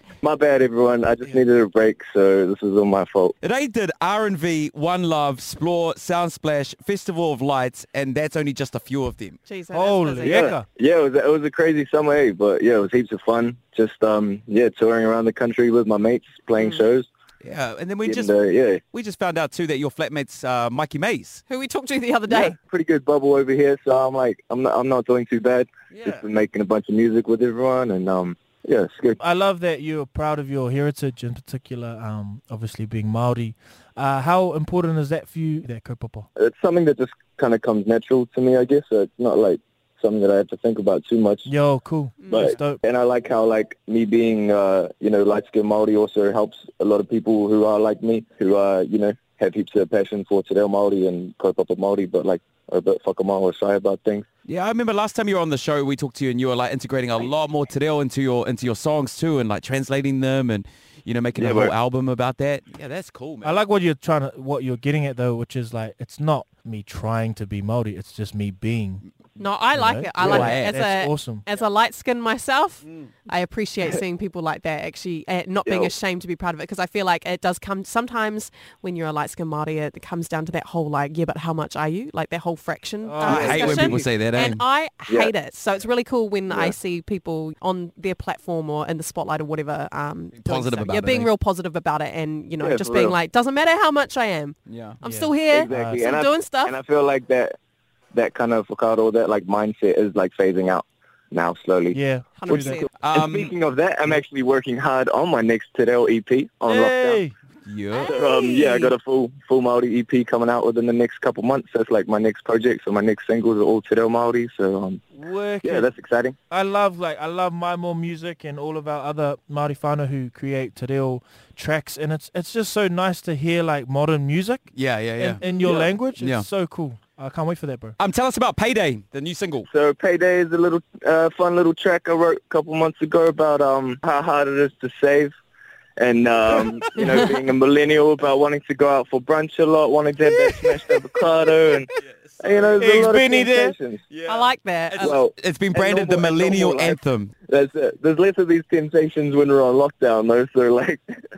My bad, everyone. I just needed a break, so this is all my fault. Today did R&V, One Love, Splore, Sound Splash, Festival of Lights, and that's only just a few of them. Jeez, that's Holy busy. yeah. Yeah, it was, it was a crazy summer, eh? but yeah, it was heaps of fun. Just um, yeah, touring around the country with my mates, playing shows. Yeah, and then Mm. we Getting, just uh, yeah, we just found out too that your flatmate's uh, Mikey Mays. Who we talked to the other yeah, day. pretty good bubble over here. So I'm like, I'm not, I'm not doing too bad. Just been making a bunch of music with everyone, and um, yeah, it's good. I love that you're proud of your heritage, in particular, um, obviously being Maori. Uh, how important is that for you, that kaupapa? It's something that just kind of comes natural to me, I guess. So it's not like something that I have to think about too much. Yo, cool. That's But dope. and I like how like me being uh, you know light skinned Maori also helps a lot of people who are like me who are you know have heaps of passion for te reo Maori and kaupapa Maori, but like are a bit whakamau or shy about things. Yeah, I remember last time you were on the show, we talked to you and you were like integrating a lot more te reo into your into your songs too, and like translating them and you know making a Yeah, whole bro. album about that. Yeah, that's cool, man. I like what you're trying to, what you're getting at though, which is like, it's not me trying to be Maori, it's just me being. No, I like know? it. I Yeah. like Yeah. it. As That's a, awesome. As a light skin myself, Mm. I appreciate seeing people like that actually uh, not being Yeah. ashamed to be proud of it because I feel like it does come sometimes when you're a light skin Māori, it comes down to that whole like, yeah, but how much are you? Like that whole fraction. uh, Oh, I hate when discussion. people say that, eh? And I Yeah. hate it. So it's really cool when I Yeah. see people on their platform or in the spotlight or whatever. Um, doing positive stuff. about yeah, it, being eh? real positive about it and, you know, Yeah, just for being real. like, doesn't matter how much I am. yeah. I'm Yeah. still here. Exactly, Still and I, doing stuff. and I feel like that that kind of whakaro, that like mindset is like phasing out now slowly. Yeah. 100%. and Um, speaking of that, I'm actually working hard on my next te reo EP on lockdown. Hey. yeah. So, um, yeah, I Hey. got a full full Maori EP coming out within the next couple months. That's like my next project. So my next singles are all Te Reo Maori. So um, Wicked. yeah, that's exciting. I love like I love my more music and all of our other Māori whānau who create te reo tracks and it's it's just so nice to hear like modern music Yeah, yeah, yeah. in, in your Yeah. language. It's Yeah. so cool. I can't wait for that, bro. um, tell us about Payday, the new single. So Payday is a little uh, fun little track I wrote a couple months ago about um, how hard it is to save. And, um, you know, being a millennial about wanting to go out for brunch a lot, wanting to have that smashed avocado. And, you know, there's He's a lot been of there. temptations. Yeah. I like that. I Well, It's been And branded the normal- and millennial normal eh? life. anthem. that's it. There's less of these temptations when we're on lockdown, though. So, like,